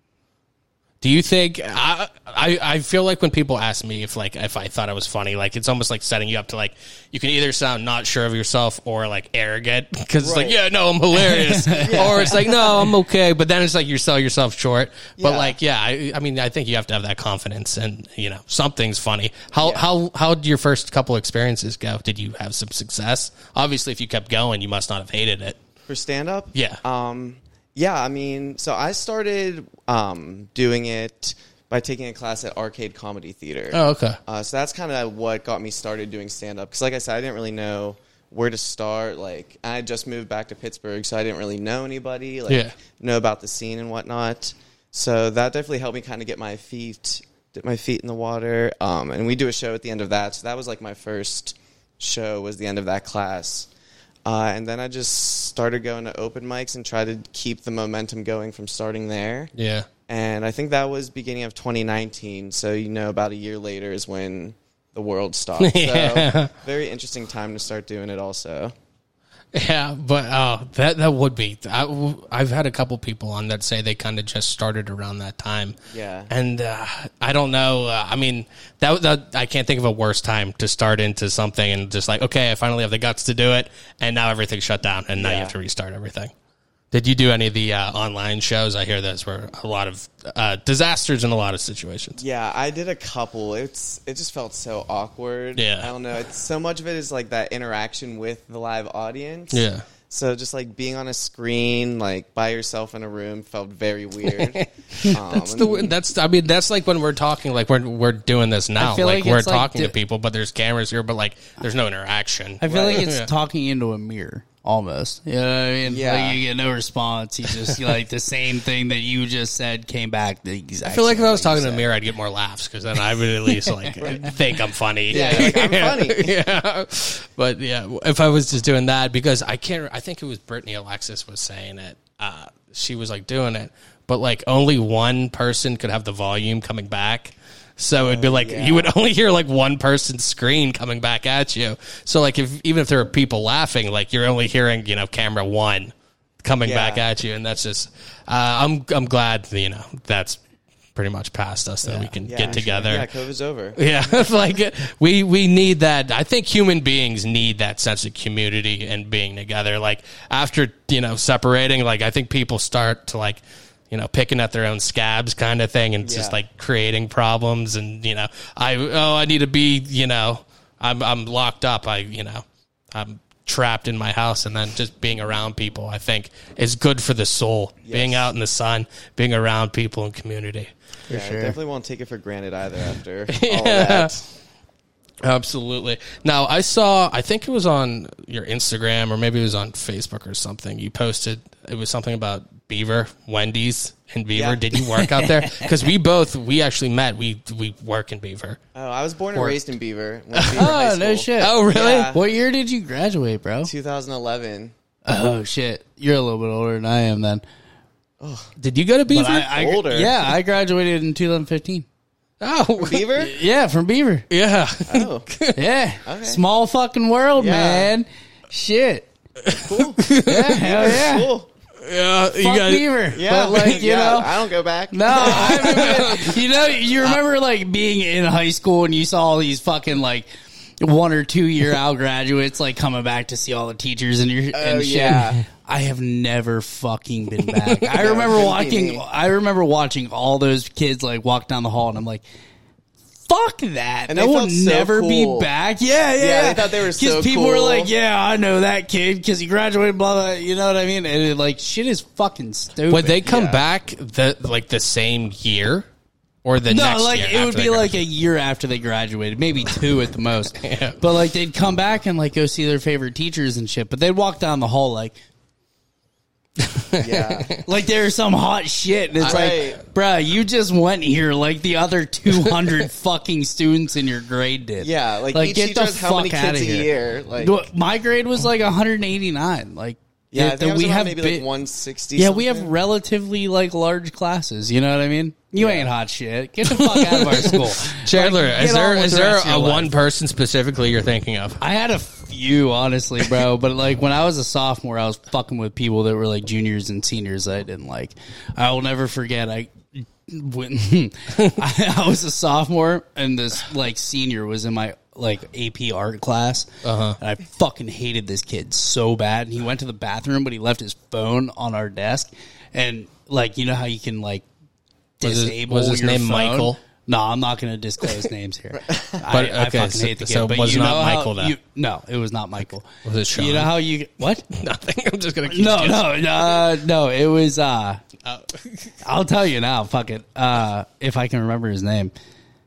Do you think I, I? I feel like when people ask me if like if I thought I was funny, like it's almost like setting you up to like you can either sound not sure of yourself or like arrogant because it's like Right. yeah, no, I'm hilarious, or it's like no, I'm okay, but then it's like you sell yourself short. But Yeah. like yeah, I, I mean I think you have to have that confidence and you know something's funny. How how how did your first couple experiences go? Did you have some success? Obviously, if you kept going, you must not have hated it. for stand up? Yeah. Um yeah, I mean, so I started um doing it by taking a class at Arcade Comedy Theater. Oh, okay. Uh, so that's kind of what got me started doing stand up cuz like I said I didn't really know where to start like I had just moved back to Pittsburgh so I didn't really know anybody like Yeah. know about the scene and whatnot. So that definitely helped me kind of get my feet dip my feet in the water. Um, and we do a show at the end of that. So that was like my first show was the end of that class. Uh, and then I just started going to open mics and tried to keep the momentum going from starting there. Yeah. And I think that was beginning of 2019. So you know, about a year later is when the world stopped. So very interesting time to start doing it. Also, Yeah, but uh, that that would be. I, have had a couple people on that say they kind of just started around that time. Yeah. and uh, I don't know. Uh, I mean, that, that I can't think of a worse time to start into something and just like, okay, I finally have the guts to do it, and now everything's shut down, and now you Yeah. have to restart everything. Did you do any of the uh, online shows? I hear those were a lot of uh, disasters in a lot of situations. Yeah, I did a couple. It's it just felt so awkward. Yeah. I don't know. It's so much of it is like that interaction with the live audience. Yeah. So just like being on a screen, like by yourself in a room, felt very weird. um, That's the that's I mean that's like when we're talking like we're we're doing this now feel like, like we're it's like talking di- to people but there's cameras here but like there's no interaction. I feel like it's talking into a mirror almost. You know what I mean? Yeah. Like you get no response. You just like the same thing that you just said came back the exact I feel like if same I was thing you talking to a mirror, I'd get more laughs because then I would at least like think I'm funny. yeah, like, I'm funny. yeah. But yeah, if I was just doing that, because I can't, I think it was Brittany Alexis was saying it. Uh, she was like doing it, but like only one person could have the volume coming back. So Oh, it'd be like you would only hear like one person's screen coming back at you. So like if even if there are people laughing, like you're only hearing you know camera one coming Yeah. back at you, and that's just. Uh, I'm I'm glad you know that's pretty much past us that we can Yeah, get together. Yeah, COVID's over. Yeah, like we we need that. I think human beings need that sense of community and being together. Like after you know separating, like I think people start to like you know picking at their own scabs kind of thing, and it's just Yeah. like creating problems. And you know, I oh I need to be you know I'm I'm locked up. I you know I'm trapped in my house, and then just being around people, I think is good for the soul. Being out in the sun, being around people and community. Yeah, I definitely won't take it for granted either after all that. Absolutely. Now, I saw, I think it was on your Instagram or maybe it was on Facebook or something. You posted, it was something about Beaver, Wendy's in Beaver. Yeah. Did you work out there? Because we both, we actually met. We we work in Beaver. Oh, I was born and Or- raised in Beaver. Went to Beaver High Oh no School. shit! Oh, really? Yeah. What year did you graduate, bro? 2011. Oh shit! You're a little bit older than I am then. Did you go to Beaver? I, I, Older. Yeah, I graduated in 2015. oh, Beaver? Yeah, from Beaver. yeah. Oh, Yeah. Okay. Small fucking world, Yeah. man. Shit. Cool. Yeah, hell Oh, yeah. cool. yeah you Fuck guys- Beaver. Yeah, But like, you yeah, know. I don't go back. No, I remember, you know, you Uh, remember like being in high school and you saw all these fucking like one or two year out graduates like coming back to see all the teachers and your and shit. Oh, yeah. I have never fucking been back. I remember couldn't be walking. me. I remember watching all those kids like walk down the hall, and I'm like. Fuck that! And that they will felt so never cool. be back. Yeah, yeah. Yeah, they thought they were so people were cool. like, "Yeah, I know that kid because he graduated." Blah blah. You know what I mean? And it, like, shit is fucking stupid. Would they come back the like the same year or the No, next like year it would after they be like graduate? a year after they graduated, maybe two at the most. But like they'd come back and like go see their favorite teachers and shit. But they'd walk down the hall like Yeah. like there's some hot shit, and it's like, Right. bruh, you just went here like the other two hundred fucking students in your grade did. Yeah, like, each get teacher the has how many fuck outta kids a here. year. Like, Well, My grade was like 189. Like yeah, I that think I was we around have maybe big- like 160. Yeah, we have something. relatively like large classes. You know what I mean? You ain't hot shit. Get the fuck out of our school. Chandler, Like, is get there on with is the there rest of a your life. one person specifically you're thinking of? I had a few, honestly, bro. But like when I was a sophomore, I was fucking with people that were like juniors and seniors that I didn't like. I will never forget. I when I, I was a sophomore and this like senior was in my like AP art class, uh-huh. and I fucking hated this kid so bad. And he went to the bathroom, but he left his phone on our desk, and like you know how you can like Was his- disable was his your name phone? Michael? No, I'm not going to disclose names here. but But, I, I okay, fucking so- hate the kid. so it but was you not know how Michael, though? you- no, it was not Michael. Was it Sean? You know how you what? Nothing. I'm just gonna keep No, no, no, uh, no. It was. uh I'll tell you now. Fuck it. Uh, if I can remember his name,